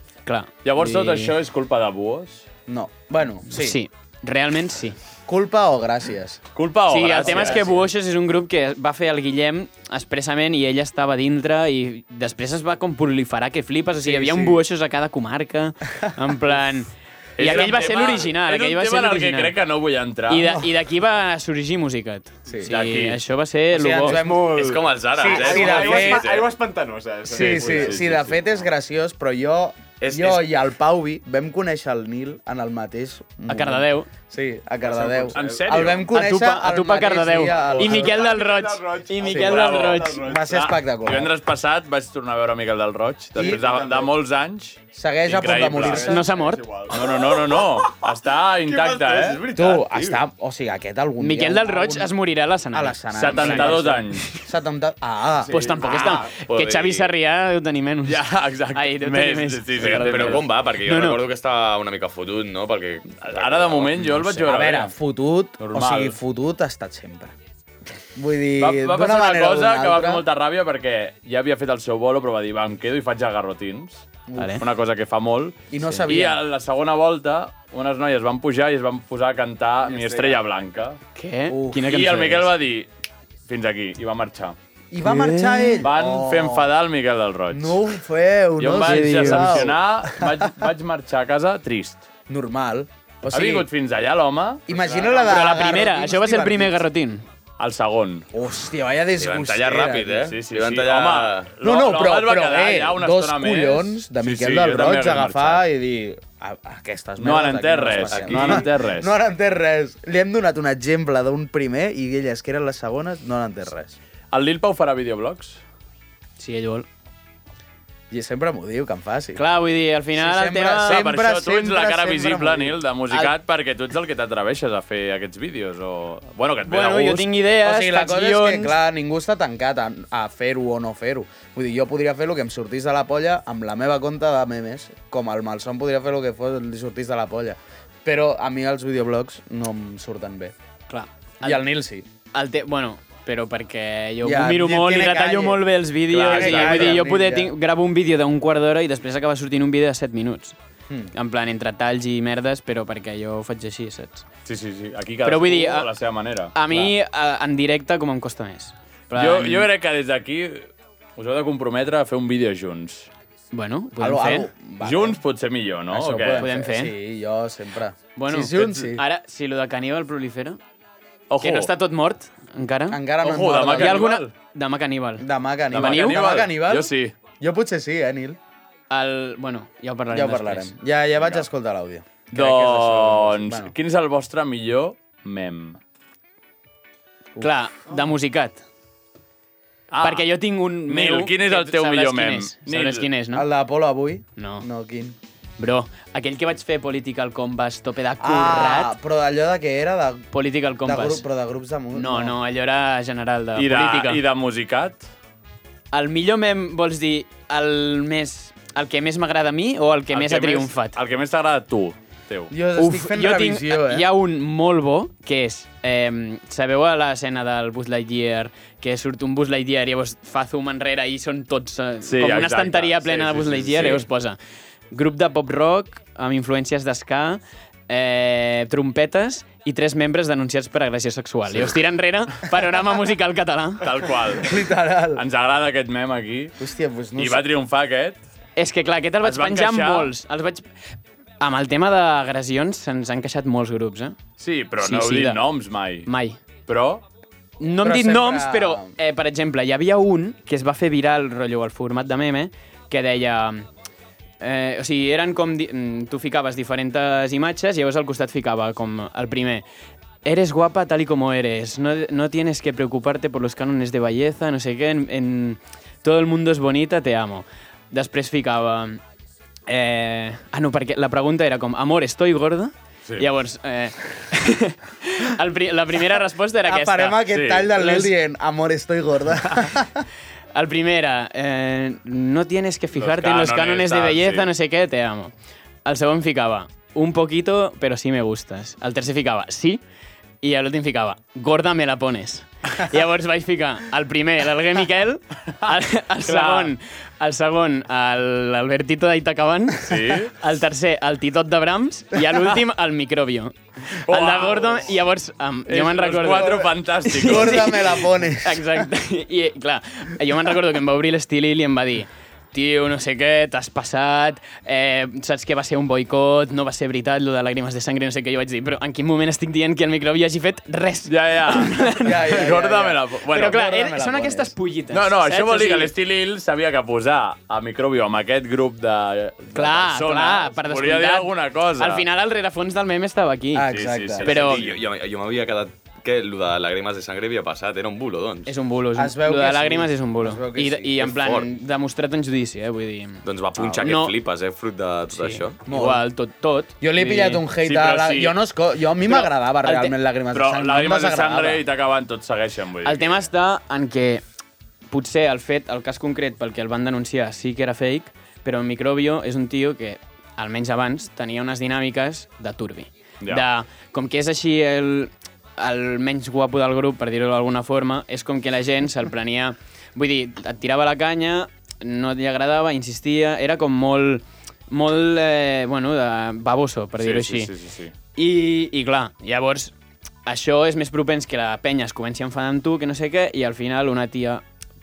clar. Llavors, Vull tot dir- això és culpa de Buos? No. Bueno, sí. Sí. Realment sí. Culpa o gràcies? Culpa sí, el tema és que Buoixes és un grup que va fer el Guillem expressament i ell estava dintre i després es va com proliferar que flipes, o sigui, sí, hi havia sí. un Buoixes a cada comarca, en plan... I És aquell un va ser tema- l'original, és un aquell va tema ser en el que l'original. crec que no vull entrar. I de- I d'aquí va sorgir Musicat. Sí, o sigui, d'aquí. això va ser O sigui, lo ens bo. vam molt- És com els àrabs, Sí, eh? sí, És de com els fet- àrabs, eh? Aigües pantanoses. Sí, sí, sí, sí, sí, de fet és graciós, però jo, És- és, jo és- i el Pauvi vam conèixer el Nil en el mateix moment. A Cardedeu. Sí, a Cardedeu. En sèrio? El vam A conèixer Tupa, a Tupa Cardedeu. I Miquel del Roig. Del Roig. I Sí, Miquel del bravo. Roig. Va ser espectacular. Ah, Divendres passat vaig tornar a veure Miquel del Roig, després de, de molts anys. Segueix a punt de Increïble. morir-se. No s'ha mort? No, no, no, no, no. Està intacte, eh? Tu, està... O sigui, aquest algun Miquel dia... del Roig es morirà a A l'escenari. l'escenari. 72 anys. 70... Ah, Doncs pues tampoc està... vull Que Xavi dir- Sarrià ho tenim menys. Ja, exacte. Ai, deu tenir Més, més. sí, sí, sí, Però, però com va? Perquè jo no, No, no. no. recordo que estava una mica fotut, no? Perquè... Ara, de moment, jo el vaig veure. a veure, fotut, Normal. o sigui, fotut ha estat sempre. Vull dir, Va, va d'una passar una manera o cosa d'una que va altra- fer molta ràbia perquè ja havia fet el seu bolo, però va dir, va, em quedo i faig agarrotins. Vale. Una cosa que fa molt. I no I sabia. a la segona volta, unes noies van pujar i es van posar a cantar Mi estrella blanca. Què? Uf. Quina I cançó el Miquel és? va dir, fins aquí, i va marxar. I va marxar ell. Van Oh. fer enfadar el Miquel del Roig. No ho feu, jo no em us vaig dieu. decepcionar, vaig, vaig marxar a casa trist. Normal. O Ha sigui, vingut fins allà l'home, imagina la de... Però la primera, Garrotín, això va ser el divertit. primer garrotín. al segon. Hòstia, vaya Li van desgustera. tallar ràpid, eh? Sí, sí, Li van sí. tallar... Home, No, no, l'home però, es va però quedar eh, allà una dos estona més. collons de Sí, Miquel sí, del jo també Roig hagués agafar marxat. i dir... "A- Aquestes No han merdes entès aquí res, es passem". aquí no han entès res. No han entès res. Li hem donat un exemple d'un primer i elles, que eren les segones, no han entès res. El Lil Pau farà videoblogs? Sí, ell vol. I sempre m'ho diu, que em faci. Clar, vull dir, al final Sí, el sempre, tema... sempre. per això tu ets la cara sempre visible, molt bé. Nil, de musicat, perquè tu ets el que t'atreveixes a fer aquests vídeos, o... Bueno, que et ve Bueno, de jo gust. tinc idees, o sigui, la faig cosa guions... és que, clar, ningú està tancat a, a fer-ho o no fer-ho. Vull dir, jo podria fer el que em sortís de la polla amb la meva conta de memes, com el Malson podria fer el que fos, li sortís de la polla. Però a mi els videoblogs no em surten bé. clar. I el Nil sí. El te... Bueno, però perquè jo Ja, ho miro tiene molt i calle. retallo molt bé els vídeos. Clar, i, clar, vull dir, clar, jo poder ja. tinc, gravo un vídeo d'un quart d'hora i després acaba sortint un vídeo de 7 minuts. Hmm. Mm. En plan, entre talls i merdes, però perquè jo ho faig així, saps? Sí, sí, sí. Aquí Però cadascú vull dir, a a- la seva manera. A mi, a, en directe, com em costa més. En Plan, Jo, jo crec que des d'aquí us heu de comprometre a fer un vídeo junts. Bueno, ho podem Algo- fer. algo- Va, junts potser millor, no? Això O ho què? podem fer. Sí, jo sempre. Bueno, sí, sí, un sí. Ara, si lo de Caníbal prolifera, Ojo, que no està tot mort, encara. Encara no Ojo, ens demà mort. que- Hi ha alguna... Caníbal? Demà Caníbal. Demà que Demà Aníbal. Caníbal? Demà que Aníbal? Jo sí. Jo potser sí, eh, Nil? El... Bueno, ja ho parlarem Ja ho després. parlarem. Ja, ja vaig escoltar l'àudio. Crec que és això. Doncs, Bueno. quin és el vostre millor mem? Clar, de musicat. Ah, perquè jo tinc un Nil, meu... quin és el que teu sabràs millor quin mem? És. Sabràs Nil. quin és, no? El d'Apolo avui? No. No, quin? Bro, aquell que vaig fer Political Compass, tope de currat. Ah, però d'allò de que era de, Political de grup, Compass. però de grups de música. No, no, allò era general de I de, política. I de musicat? El millor mem, vols dir, el més... El que més m'agrada a mi o el que el més ha triomfat? el que més t'agrada a tu, teu. Jo Uf, estic fent jo revisió, tinc, eh? Hi ha un molt bo, que és... Eh, sabeu a l'escena del Buzz Lightyear, que surt un Buzz Lightyear i llavors fa zoom enrere i són tots... Eh, Sí, com una exacte. estanteria Sí, plena sí, de Buzz sí, sí. Lightyear, i llavors posa grup de pop-rock amb influències d'esca, eh, trompetes i tres membres denunciats per agressió sexual. Sí. I us tira enrere panorama musical català. Tal qual. Literal. Ens agrada aquest mem aquí. Hòstia, doncs no I sé. va triomfar aquest. És que, clar, aquest el vaig Es van penjar amb queixar. molts. Els vaig... Amb el tema d'agressions se'ns han queixat molts grups, eh? Sí, però Sí, no heu sí, dit de- noms mai. Mai. Però... No hem Però dit sempre- noms, però, eh, per exemple, hi havia un que es va fer viral, rotllo, al format de meme, que deia... Eh, o sigui, eren com... Di mm, tu ficaves diferents imatges i llavors al costat ficava com el primer... Eres guapa tal y como eres. No, no tienes que preocuparte por los cánones de belleza, no sé qué. En, en... Todo el mundo es bonita, te amo. Després ficava... Eh... Ah, no, perquè la pregunta era com... Amor, estoy gorda? Sí. Llavors, eh... el, pri- la primera resposta era aquesta. Aparem aquest Sí. tall del Les- Nil dient Amor, estoy gorda. El primera, eh, no tienes que fijarte en los cánones, cánones de tal, belleza, sí. no sé qué, te amo. El segon ficava, un poquito, pero sí me gustas. El tercer ficava, sí, i l'últim ficava, gorda me la pones. Llavors vaig ficar el primer, l'Alguer Miquel, el, el segon, el segon, el- l'Albertito d'Aitacaban, Sí. el tercer, el Titot de Brahms, i a l'últim, el Microbio. El de Uau. Gordon, i llavors, um, jo me'n Els recordo... quatre fantàstics. Gorda me la pones. Exacte. I, clar, jo me'n recordo que em va obrir l'Estilil i em va dir tio, no sé què, t'has passat, eh, saps que va ser un boicot, no va ser veritat, lo de Làgrimes de Sangre, no sé què, jo vaig dir, però en quin moment estic dient que el microbi hagi fet res? Ja, ja. Ja, ja, ja, Gorda ja. me la... po- Bueno, però clar, Gorda eh, me la són pones. aquestes pollites. No, no, això saps? vol dir O que sigui, l'Estil Hill sabia que posar a Microbio amb aquest grup de, de Clar, persones clar, per descomptat. volia dir alguna cosa. Al final, el rerefons del meme estava aquí. Ah, sí. Sí, exacte. sí, sí, Però- sí, Jo, jo, jo m'havia quedat que el de Làgrimes de Sangre havia passat, era un bulo, doncs. És un bulo. És un... Es veu lo de que sí. Làgrimes és un bulo. Es veu que I, sí. I en Que plan, fort. demostrat en judici, eh, vull dir... Doncs va Ah, punxar No. que flipes, eh, fruit de tot això. Igual, tot, tot. Jo li he Vull pillat dir- un hate sí, a però la... sí. Jo, no esco... jo a mi Però m'agradava el te- realment Làgrimes Però de Sangre. no em Làgrimes de desagradava. Sangre i t'acaben, tots segueixen, vull dir. El tema està en que potser el fet, el cas concret pel que el van denunciar sí que era fake, però el Microbio és un tio que, almenys abans, tenia unes dinàmiques de turbi. Ja. De, com que és així el, el menys guapo del grup, per dir-ho d'alguna forma, és com que la gent se'l prenia... Vull dir, et tirava la canya, no li agradava, insistia, era com molt, molt eh, bueno, de baboso, per dir-ho sí, així. sí, sí, sí, sí. I, I clar, llavors, això és més propens que la penya es comenci a enfadar amb tu, que no sé què, i al final una tia